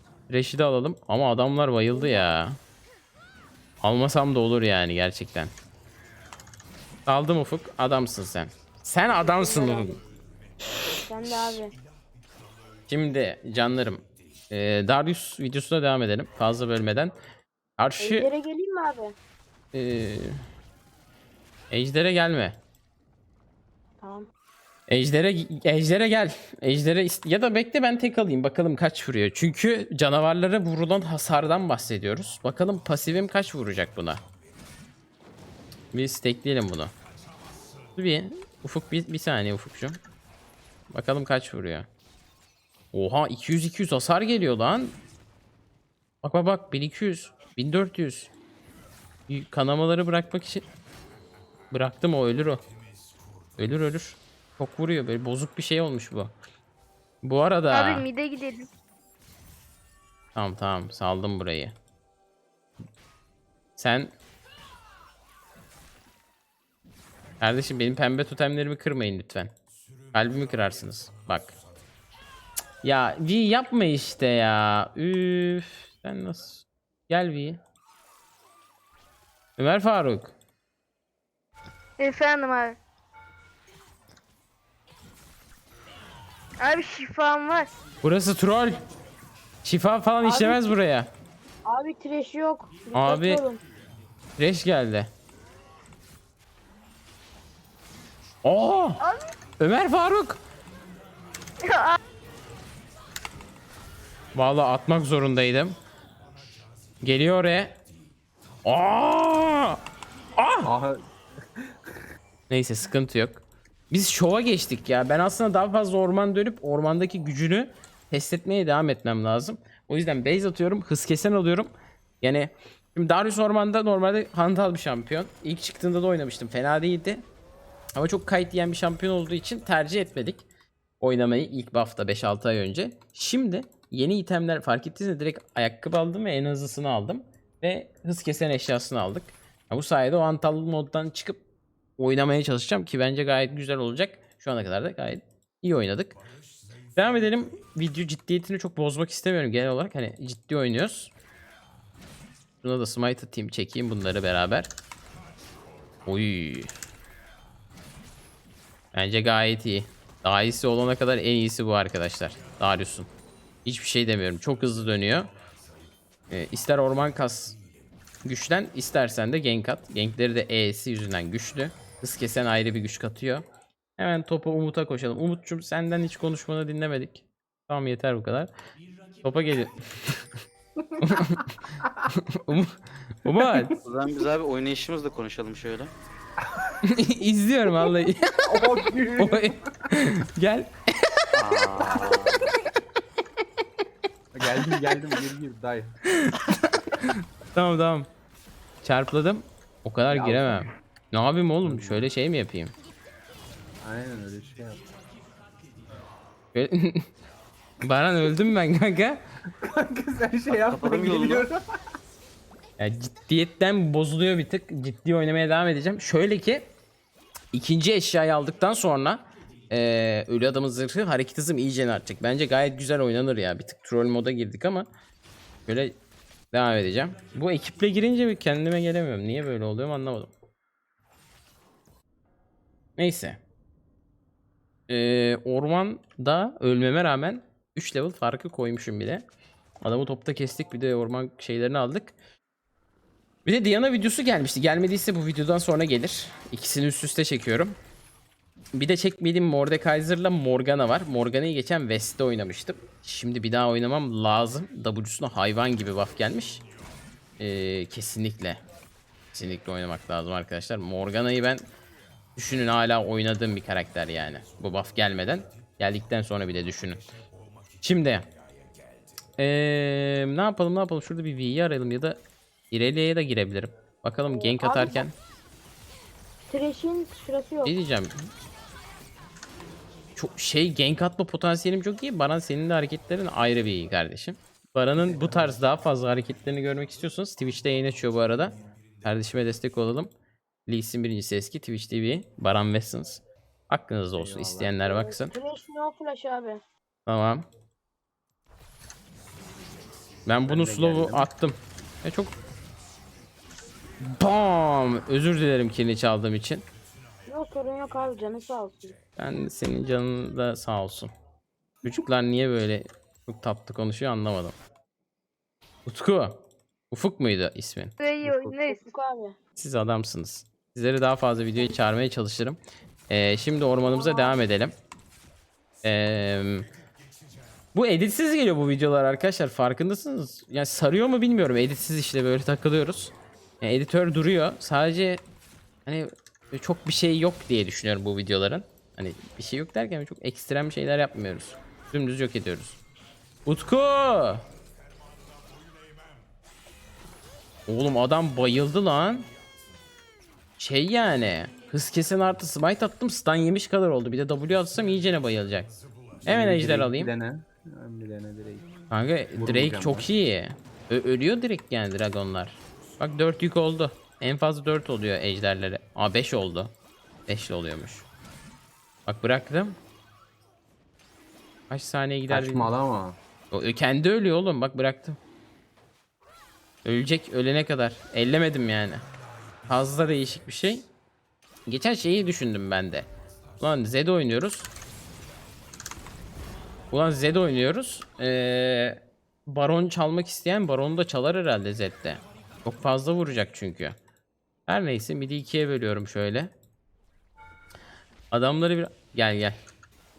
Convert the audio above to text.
Reşid'i alalım. Ama adamlar bayıldı ya. Almasam da olur yani gerçekten. Aldım Ufuk. Adamsın sen. Sen adamsın Ufuk. sen de abi. Şimdi canlarım. E, Darius videosuna devam edelim. Fazla bölmeden. Karşı Ejder'e geleyim mi abi? e, Ejder'e gelme. Tamam. Ejder'e Ejder'e gel. Ejder'e ya da bekle ben tek alayım bakalım kaç vuruyor. Çünkü canavarlara vurulan hasardan bahsediyoruz. Bakalım pasifim kaç vuracak buna. Bir stekleyelim bunu. Bir ufuk bir, bir saniye ufukcuğum. Bakalım kaç vuruyor. Oha 200 200 hasar geliyor lan. Bak bak bak 1200 1400. Y- Kanamaları bırakmak için bıraktım o ölür o. Ölür ölür. Çok vuruyor böyle bozuk bir şey olmuş bu. Bu arada Abi mide gidelim. tamam tamam saldım burayı. Sen Kardeşim benim pembe totemlerimi kırmayın lütfen. Kalbimi kırarsınız. Bak. Ya V yapma işte ya. Üf. Sen nasıl? Gel V. Ömer Faruk. Efendim abi. Abi şifam var. Burası troll. Şifa falan işlemez buraya. Abi trash yok. Dikkatli Abi- olun. Reş geldi. Oo! Ömer Faruk. Vallahi atmak zorundaydım. Geliyor oraya. Aa! Aha Neyse sıkıntı yok. Biz şova geçtik ya. Ben aslında daha fazla orman dönüp ormandaki gücünü test etmeye devam etmem lazım. O yüzden base atıyorum. Hız kesen alıyorum. Yani şimdi Darius ormanda normalde hantal bir şampiyon. İlk çıktığında da oynamıştım. Fena değildi. Ama çok kayıt yiyen bir şampiyon olduğu için tercih etmedik. Oynamayı ilk buff'ta 5-6 ay önce. Şimdi yeni itemler fark ettiyseniz direkt ayakkabı aldım ve en hızlısını aldım. Ve hız kesen eşyasını aldık. Ya bu sayede o hantallı moddan çıkıp oynamaya çalışacağım ki bence gayet güzel olacak. Şu ana kadar da gayet iyi oynadık. Devam edelim. Video ciddiyetini çok bozmak istemiyorum genel olarak. Hani ciddi oynuyoruz. Buna da smite atayım çekeyim bunları beraber. Oy. Bence gayet iyi. Daha iyisi olana kadar en iyisi bu arkadaşlar. Darius'un. Hiçbir şey demiyorum. Çok hızlı dönüyor. Ee, ister orman kas güçten istersen de gank at. Gankleri de E'si yüzünden güçlü. Hız kesen ayrı bir güç katıyor. Hemen topa Umut'a koşalım. Umut'cum senden hiç konuşmanı dinlemedik. Tamam yeter bu kadar. Topa gelin. Umut. Umut. Buradan biz abi oynayışımızla konuşalım şöyle. İzliyorum vallahi. Oy. Gel. Aa, geldim geldim gir gir dayı. Tamam tamam. Çarpladım. O kadar Ya. giremem. Ne yapayım oğlum? Şöyle şey mi yapayım? Aynen öyle şey yap. Böyle- Baran öldüm ben kanka. Kanka sen şey yapma yolunu. geliyorum. Ya ciddiyetten bozuluyor bir tık. Ciddi oynamaya devam edeceğim. Şöyle ki ikinci eşyayı aldıktan sonra eee ölü adamın zırhı hareket hızım iyice artacak. Bence gayet güzel oynanır ya. Bir tık troll moda girdik ama böyle devam edeceğim. Bu ekiple girince bir kendime gelemiyorum. Niye böyle oluyor anlamadım. Neyse. Eee ormanda ölmeme rağmen 3 level farkı koymuşum bile. Adamı topta kestik bir de orman şeylerini aldık. Bir de Diana videosu gelmişti. Gelmediyse bu videodan sonra gelir. İkisini üst üste çekiyorum. Bir de çekmediğim Mordekaiser'la Morgana var. Morgana'yı geçen West'te oynamıştım. Şimdi bir daha oynamam lazım. W'suna hayvan gibi buff gelmiş. Ee, kesinlikle. Kesinlikle oynamak lazım arkadaşlar. Morgana'yı ben düşünün hala oynadığım bir karakter yani. Bu buff gelmeden. Geldikten sonra bir de düşünün. Şimdi. Ee, ne yapalım ne yapalım. Şurada bir V'yi arayalım ya da İrelia'ya da girebilirim. Bakalım gank abi atarken. Thresh'in sırası yok. Ne diyeceğim? Çok şey gank atma potansiyelim çok iyi. Baran senin de hareketlerin ayrı bir iyi kardeşim. Baran'ın bu tarz daha fazla hareketlerini görmek istiyorsanız Twitch'te yayın açıyor bu arada. Kardeşime destek olalım. Lee Sin birincisi eski Twitch TV. Baran Wessons. Aklınızda olsun. Eyvallah. isteyenler baksın. Thresh no flash abi. Tamam. Ben bunu de slow'u geldim. attım. E çok Bam! Özür dilerim kilini çaldığım için. Yok sorun yok abi canı sağ olsun. Ben senin canın da sağ olsun. Çocuklar niye böyle çok tatlı konuşuyor anlamadım. Utku. Ufuk muydu ismin? Oynarız. Ufuk abi. Siz adamsınız. Sizleri daha fazla videoya çağırmaya çalışırım. Ee, şimdi ormanımıza devam edelim. Ee, bu editsiz geliyor bu videolar arkadaşlar farkındasınız. Yani sarıyor mu bilmiyorum. Editsiz işte böyle takılıyoruz. Yani editör duruyor. Sadece hani çok bir şey yok diye düşünüyorum bu videoların. Hani bir şey yok derken çok ekstrem şeyler yapmıyoruz. Dümdüz yok ediyoruz. Utku! Oğlum adam bayıldı lan. Şey yani. Hız kesen artı smite attım stun yemiş kadar oldu. Bir de W atsam iyicene bayılacak. Hemen ejder alayım. Dene. Dene direkt. Kanka Drake çok iyi. Ö- ölüyor direkt yani dragonlar. Bak 4 yük oldu. En fazla 4 oluyor ejderlere. Aa 5 oldu. 5 oluyormuş. Bak bıraktım. Kaç saniye gider bilmiyorum. Saçmalama. O ö- kendi ölüyor oğlum bak bıraktım. Ölecek ölene kadar. Ellemedim yani. Fazla değişik bir şey. Geçen şeyi düşündüm ben de. Ulan Zed oynuyoruz. Ulan Zed oynuyoruz. Ee, baron çalmak isteyen baronu da çalar herhalde Zed'de. Çok fazla vuracak çünkü. Her neyse midi ikiye bölüyorum şöyle. Adamları bir... Gel gel.